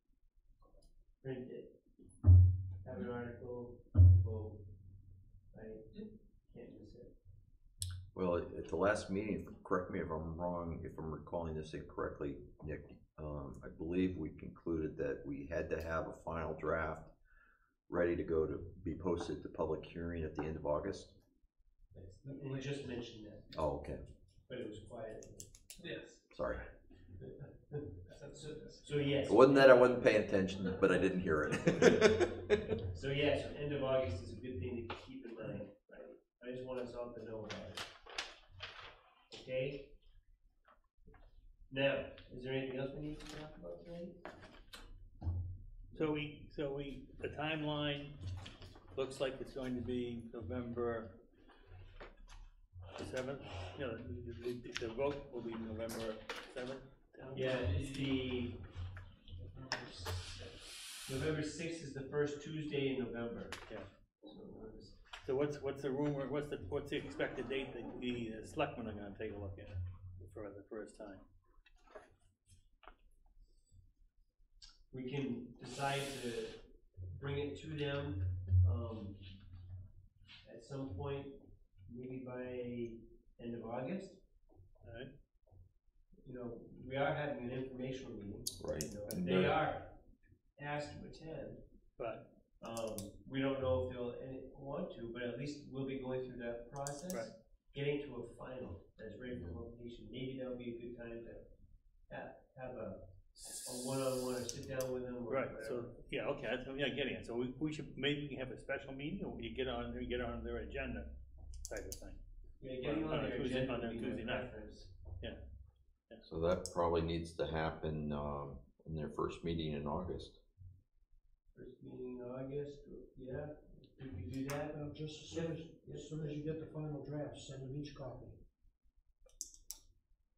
Print it. Have an article, boom, right? Can't miss it. Well, at the last meeting, correct me if I'm wrong, if I'm recalling this incorrectly, Nick, um, I believe we concluded that we had to have a final draft ready to go to be posted to public hearing at the end of August. That's- We we just mentioned that, Oh, okay, but it was quiet. Yes. sorry. So, so yes. It wasn't that I wasn't paying attention, but I didn't hear it. So yeah, so end of August is a good thing to keep in mind, right? I just want us all to know about it. Okay? Now, is there anything else we need to talk about tonight? So we, so we, the timeline looks like it's going to be November the seventh? No, the, the, the vote will be November seventh? Yeah, it's the. November sixth is the first Tuesday in November. Yeah. So November sixth. So what's, what's the rumor, what's the, what's the expected date that the uh, selectmen are gonna take a look at for the first time? We can decide to bring it to them, um, at some point, maybe by end of August. Alright, you know, we are having an informational meeting, Right. you know, if And they the- are asked to attend. but, Um, we don't know if they'll any, want to, but at least we'll be going through that process. Right. Getting to a final that's ready for publication, maybe that'll be a good time to have, have a, a one-on-one, or sit down with them or right, whatever. so, yeah, okay, that's, yeah, I get it, so we, we should, maybe we can have a special meeting, or you get on, you get on their agenda type of thing. Yeah, getting on on a their Tuesday- agenda on a would be my Tuesday night. preference. So that probably needs to happen, um, in their first meeting in August. First meeting in August, yeah, we could do that. Uh, just as soon as, as soon as you get the final draft, send them each copy.